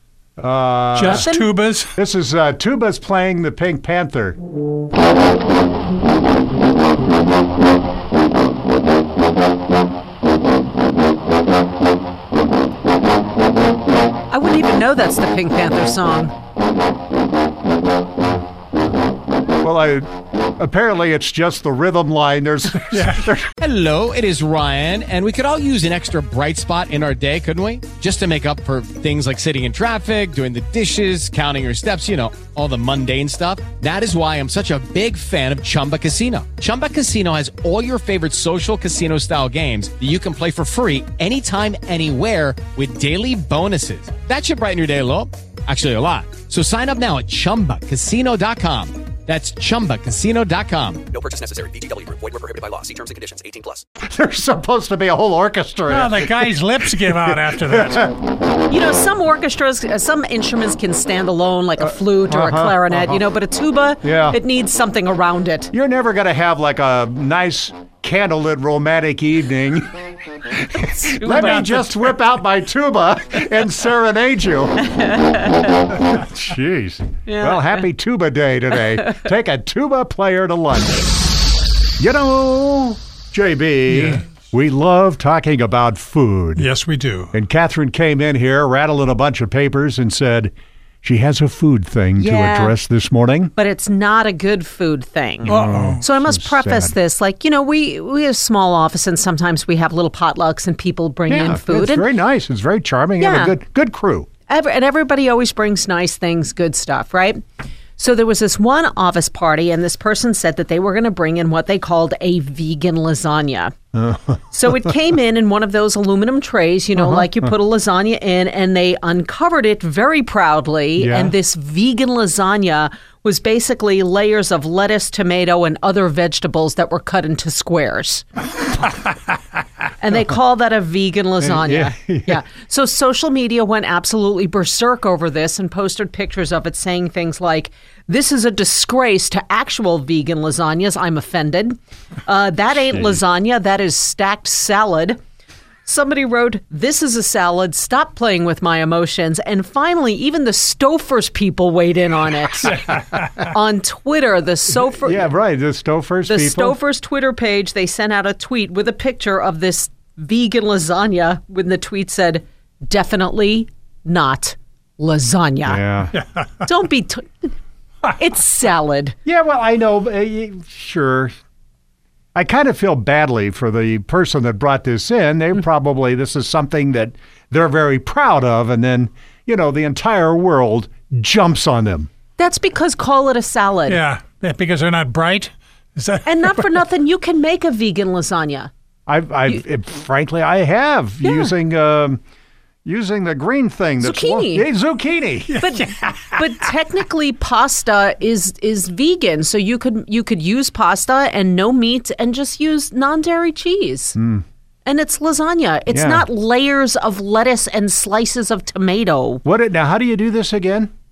Uh, Just tubas. this is uh, tubas playing the Pink Panther. Wouldn't even know that's the Pink Panther song. Well, I apparently it's just the rhythm line. There's, there's Hello, it is Ryan, and we could all use an extra bright spot in our day, couldn't we? Just to make up for things like sitting in traffic, doing the dishes, counting your steps, you know, all the mundane stuff. That is why I'm such a big fan of Chumba Casino. Chumba Casino has all your favorite social casino style games that you can play for free anytime, anywhere with daily bonuses. That should brighten your day a little. Actually, a lot. So sign up now at chumbacasino.com. That's chumbacasino.com. No purchase necessary. VGW Group. Void were prohibited by law. See terms and conditions. 18 plus. there's supposed to be a whole orchestra. in Oh, the guy's lips give out after that. You know, some orchestras, uh, some instruments can stand alone, like a flute or a uh-huh, clarinet. You know, but a tuba, Yeah. it needs something around it. You're never going to have like a nice candlelit romantic evening. Let me just whip out my tuba and serenade you. Jeez. Well, happy tuba day today. Take a tuba player to lunch. You know, JB, we love talking about food. yes, we do. And Catherine came in here rattling a bunch of papers and said she has a food thing to address this morning. But it's not a good food thing. Oh, Uh-oh. So I must so preface sad. this, like you know, we we have small office, and sometimes we have little potlucks, and people bring Yeah, in food, it's and very nice. It's very charming. You have Yeah. a good good crew. Ever, and everybody always brings nice things, good stuff, right? So there was this one office party, and this person said that they were going to bring in what they called a vegan lasagna. so it came in in one of those aluminum trays, you know, Uh-huh. like you put a lasagna in, and they uncovered it very proudly. Yeah. And this vegan lasagna was basically layers of lettuce, tomato, and other vegetables that were cut into squares. and they call that a vegan lasagna. Yeah, Yeah, So social media went absolutely berserk over this and posted pictures of it saying things like, This is a disgrace to actual vegan lasagnas. I'm offended. Uh, that ain't lasagna. That is stacked salad. Somebody wrote, This is a salad. Stop playing with my emotions. And finally, even the Stouffer's people weighed in on it. on Twitter, the Sofer. Yeah, right. The Stouffer's The people. Stouffer's Twitter page, they sent out a tweet with a picture of this vegan lasagna when the tweet said, definitely not lasagna. Yeah. Don't be. T- it's salad. Yeah, well, I know. uh, Sure. I kind of feel badly for the person that brought this in. They probably, this is something that they're very proud of. And then, you know, the entire world jumps on them. That's because call it a salad. Yeah, yeah, because they're not bright. That And not for nothing, you can make a vegan lasagna. I've, I've it- frankly, I have using um, using the green thing. That's Zucchini. Yeah, zucchini. But but technically pasta is is vegan, so you could you could use pasta and no meat and just use non-dairy cheese. And it's lasagna. It's Yeah. not layers of lettuce and slices of tomato. What? It, now, how do you do this again?